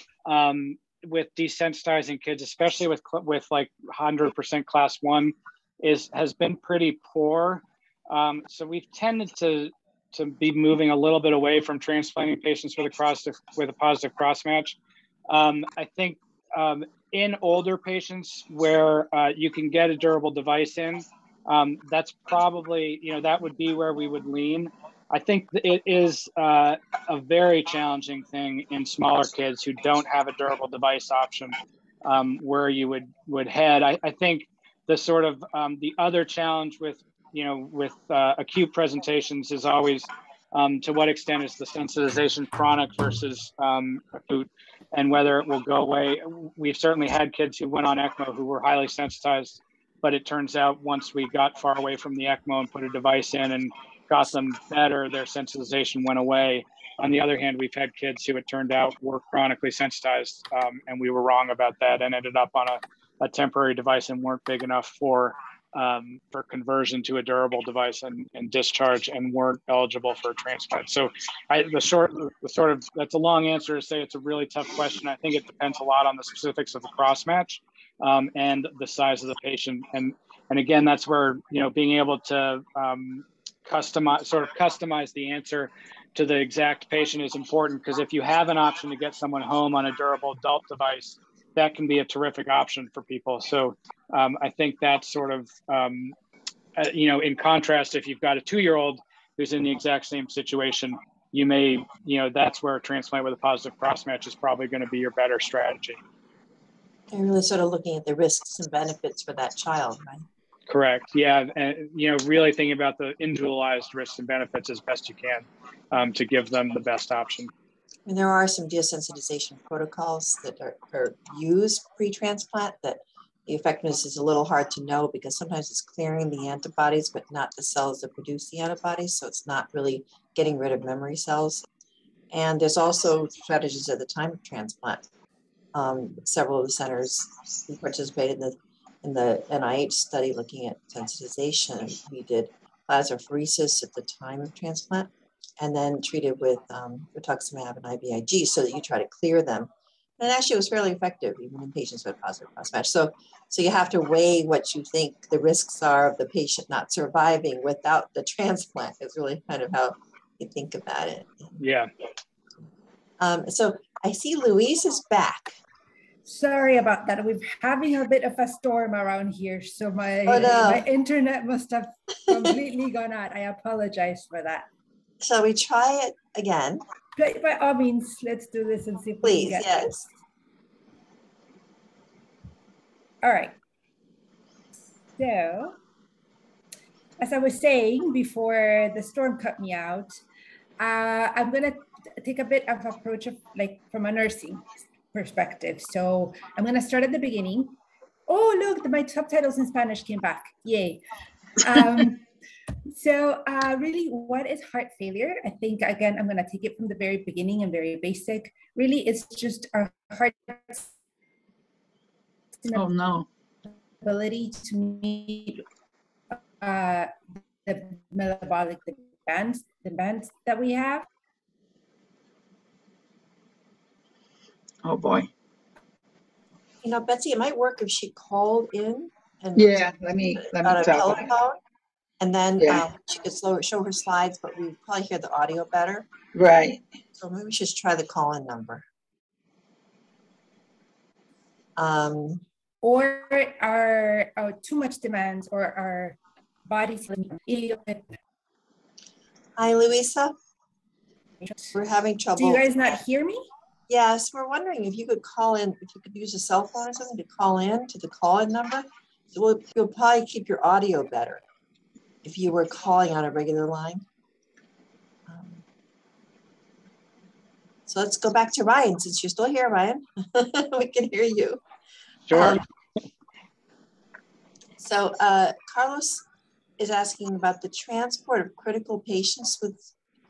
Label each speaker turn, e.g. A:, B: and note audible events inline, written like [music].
A: um, with desensitizing kids, especially with with like 100% class one, is has been pretty poor. Um, so we've tended to to be moving a little bit away from transplanting patients with a cross with a positive cross match. Um, I think um, in older patients where uh, you can get a durable device in, um, that's probably you know that would be where we would lean. I think it is uh, a very challenging thing in smaller kids who don't have a durable device option um, where you would would head. I, I think the sort of um, the other challenge with you know with uh, acute presentations is always um, to what extent is the sensitization chronic versus um, acute and whether it will go away. We've certainly had kids who went on ECMO who were highly sensitized, but it turns out once we got far away from the ECMO and put a device in and got them better, their sensitization went away. On the other hand, we've had kids who it turned out were chronically sensitized, um, and we were wrong about that and ended up on a, a temporary device and weren't big enough for um, for conversion to a durable device and, and, discharge and weren't eligible for a transplant. So I, the short, the sort of, that's a long answer to say it's a really tough question. I think it depends a lot on the specifics of the cross match um, and the size of the patient. And, and again, that's where, you know, being able to um, customize, sort of customize the answer to the exact patient is important because if you have an option to get someone home on a durable adult device, that can be a terrific option for people. So um, I think that's sort of, um, uh, you know, in contrast, if you've got a two-year-old who's in the exact same situation, you may, you know, that's where a transplant with a positive cross match is probably going to be your better strategy.
B: And really sort of looking at the risks and benefits for that child, right?
A: Correct. Yeah, and you know, really thinking about the individualized risks and benefits as best you can um, to give them the best option.
B: And there are some desensitization protocols that are, are used pre-transplant that the effectiveness is a little hard to know because sometimes it's clearing the antibodies, but not the cells that produce the antibodies. So it's not really getting rid of memory cells. And there's also strategies at the time of transplant. Um, several of the centers who participated in the, in the NIH study looking at sensitization, we did plasmapheresis at the time of transplant and then treated with um, rituximab and IVIG so that you try to clear them. And actually, it was fairly effective even in patients with positive cross match. So, so you have to weigh what you think the risks are of the patient not surviving without the [laughs] transplant. Is really kind of how you think about it.
A: Yeah.
B: Um, so I see Luisa is back.
C: Sorry about that. We're having a bit of a storm around here, so my oh, no. my internet must have completely gone out. I apologize for that.
B: Shall we try it again?
C: By, by all means, let's do this and see if
B: Please, we can get yes. This.
C: All right. So, as I was saying before the storm cut me out, uh, I'm gonna take a bit of approach of like from a nursing perspective. So I'm gonna start at the beginning. Oh, look, my subtitles in Spanish came back. Yay. Um, so uh, really, what is heart failure? I think, again, I'm going to take it from the very beginning and very basic. Really, it's just our heart
D: oh, no.
C: ability to meet uh, the metabolic demands, demands that we have.
D: Oh, boy.
B: You know, Betsy, it might work if she called in
D: and yeah, let me let me tell
B: and then yeah. um, she could slow, show her slides, but we probably hear the audio better.
D: Right.
B: So maybe we should try the call-in number. Um,
C: or our, our too much demands or our bodies.
B: Hi, Luisa. We're having trouble.
C: Do you guys not hear me?
B: Yes, we're wondering if you could call in, if you could use a cell phone or something to call in to the call-in number. So we'll, you'll probably keep your audio better if you were calling on a regular line. Um, so let's go back to Ryan since you're still here, Ryan. [laughs] we can hear you.
A: Sure. Um,
B: so uh, Carlos is asking about the transport of critical patients with